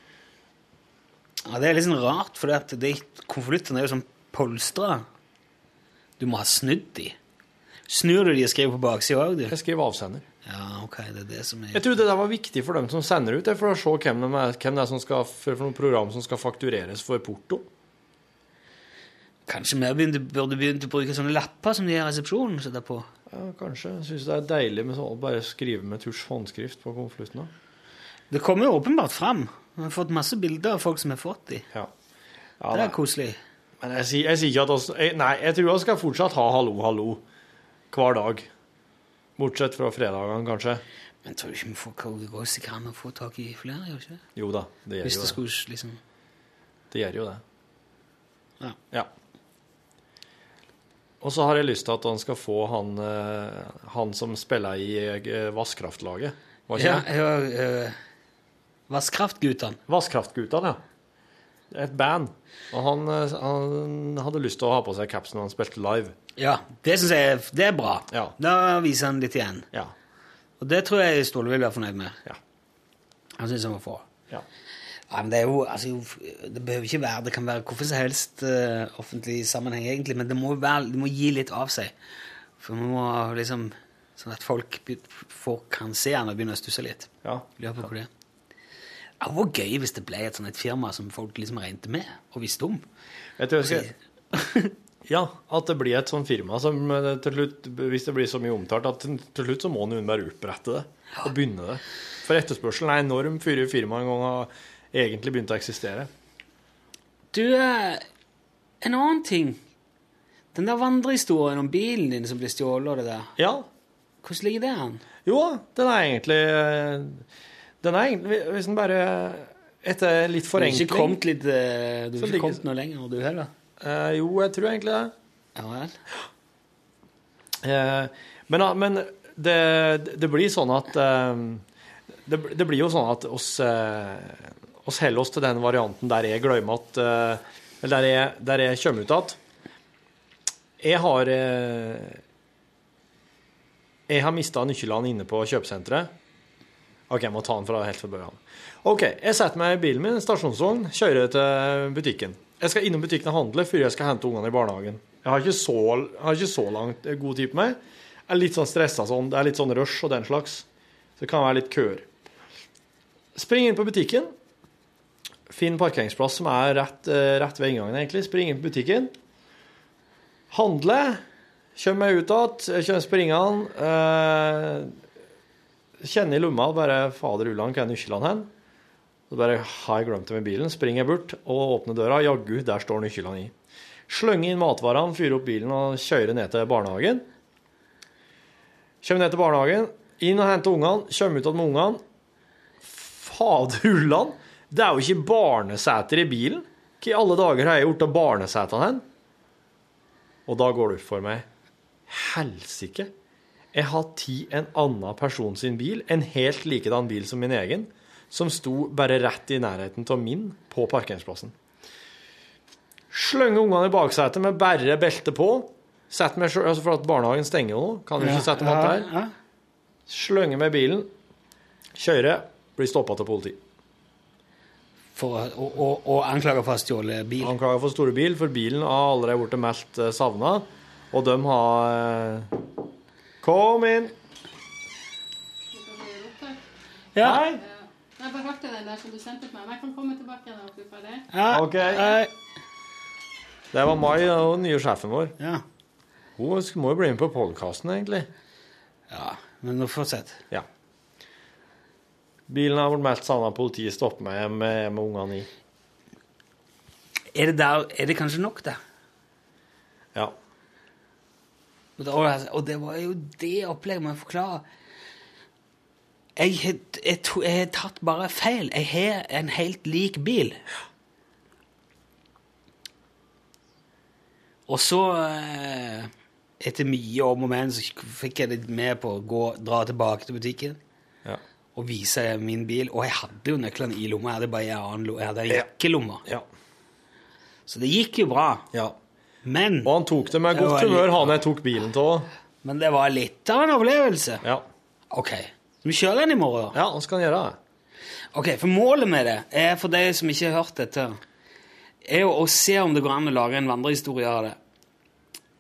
Ja, Det er litt sånn rart, for at de konvoluttene er jo sånn polstra. Du må ha snudd de. Snur du de og skriver på baksida òg, du? Jeg skriver avsender. Ja, OK, det er det som er Jeg trodde det var viktig for dem som sender ut, det, for å se hvem, de er, hvem det er som skal, for for noen program som skal faktureres for porto. Kanskje vi begynte- burde begynt å bruke sånne lapper som de har i resepsjonen setter på? Ja, kanskje. Jeg syns det er deilig med sånn, å bare skrive med tusj håndskrift på konvoluttene. Det kommer jo åpenbart fram. Vi har fått masse bilder av folk som har fått de. Ja. det nei. er koselig. Men jeg sier, jeg sier ikke at oss, jeg, Nei, jeg tror vi skal fortsatt ha hallo, hallo hver dag. Bortsett fra fredagene, kanskje. Men tror du ikke vi får vi går sikkert an å få tak i flere? gjør vi ikke? det? Jo da, det gjør Hvis jo det det. skulle liksom Det gjør jo det. Ja. Og så har jeg lyst til at han skal få han, eh, han som spiller i eh, Vasskraftlaget. Var ikke Ja, det? ja øh, Vasskraftguttene. Vasskraftguttene, ja. Et band. Og han, eh, han hadde lyst til å ha på seg capsen når han spilte live. Ja, det syns jeg er- det er bra. Ja. Da viser han litt igjen. Ja. Og det tror jeg Ståle vil være fornøyd med. Ja. Han syns han må få. Ja. Nei, men det er jo, altså, jo- det behøver ikke være, det kan være hvorfor som helst eh, offentlig sammenheng egentlig, men det må, være, det må gi litt av seg. For vi må liksom, sånn at folk, be- folk kan se han og begynne å stusse litt. Ja. Lurer på hvor det er. Det hadde vært gøy hvis det ble et, sånn, et firma som folk liksom regnet med og visste om. Vet du hva jeg skal Ja, at det blir et sånt firma som eh, til slutt, hvis det blir så mye omtalt, at til slutt så må noen bare opprette det og begynne det. For etterspørselen er enorm før firmaet en gang har egentlig begynt å eksistere. Du, eh, en annen ting. Den der vandrehistorien om bilen din som ble stjålet og det der. Ja, Hvordan ligger det an? Jo da, den er egentlig eh, Den er egentlig Hvis den bare Etter litt Du har ikke forenkling kommet litt, eh, du har Så ikke ligger- kommet noe lenger, du heller. eh, Jo, jeg tror egentlig det. Ja vel. Eh, Men, ah, men det, det blir sånn at eh, det, det blir jo sånn at oss, eh, oss holder oss til den varianten der jeg glemmer at eh, Eller der jeg, der jeg kommer ut igjen. Jeg har eh, Jeg har mista nøklene inne på kjøpesenteret. OK, jeg må ta den fra helt fra begynnelsen. OK, jeg setter meg i bilen min, stasjonsvogn, kjører til butikken. Jeg skal innom butikken og handle før jeg skal hente ungene i barnehagen. Jeg har ikke så, jeg har ikke så langt eh, god tid på meg. Jeg er litt sånn stressa sånn. Det er litt sånn rush og den slags. Så det kan være litt køer. Spring inn på butikken. Finn parkeringsplass som er rett, eh, rett ved inngangen, egentlig. Spring inn på butikken. Handle. Kjøm meg ut igjen. Kjøm springende. Eh, kjenner i lomma og bare Fader ullan, hvor er nøklene hen? Så bare har jeg glemt dem i bilen. Springer jeg bort og åpner døra. Jaggu, der står nøklene i. Slenger inn matvarene, fyrer opp bilen og kjører ned til barnehagen. Kommer ned til barnehagen, inn og henter ungene, kommer ut igjen med ungene. Fader ullan! Det er jo ikke barneseter i bilen! Hva i alle dager har jeg gjort av barnesetene hen? Og da går det opp for meg. Helsike! Jeg har tatt en annen person sin bil, en helt likedan bil som min egen, som sto bare rett i nærheten av min på parkeringsplassen. Slønge ungene i baksetet med bare belte på. Sett meg selv, altså For at barnehagen stenger nå, kan du ikke sette dem opp der. Ja, Slønge med bilen, kjøre, blir stoppa til politi. For å, å, å- å anklage for å stjåle bil. Anklaga for store bil, for bilen har allerede blitt meldt savna, og de har eh, Kom inn! Ja. Hei! Jeg bare hørte den der som du sendte til meg, men jeg kan komme tilbake igjen og klippe det. Ja. Ok. Eh, Det var Mai, den nye sjefen vår. ja. Hun sk- må jo bli med på podkasten, egentlig. ja. Men nå fortsett. Ja. Bilen har blitt meldt savna. Politiet stopper meg med, med ungene i. Er det, der, er det kanskje nok, da? Ja. Og det- Og og det var jo det opplegget med å forklare. Jeg, har- jeg, to- jeg har tatt bare feil. Jeg har en helt lik bil. Og så, eh, etter mye om og men, så fikk jeg det med på å gå, dra tilbake til butikken Ja. og vise min bil. Og jeg hadde jo nøklene i lomma. Jeg hadde bare en annen lo- jeg hadde en jakkelomme. ja. Så det gikk jo bra. ja. Men, Og han tok det med Det var godt humør, han jeg tok bilen av. men det var litt av en opplevelse. Ja. Ok. Vi kjører den i morgen. ja, han skal gjøre det. Ok, for målet med det, er for deg som ikke har hørt dette, er jo å se om det går an å lage en vandrehistorie av det.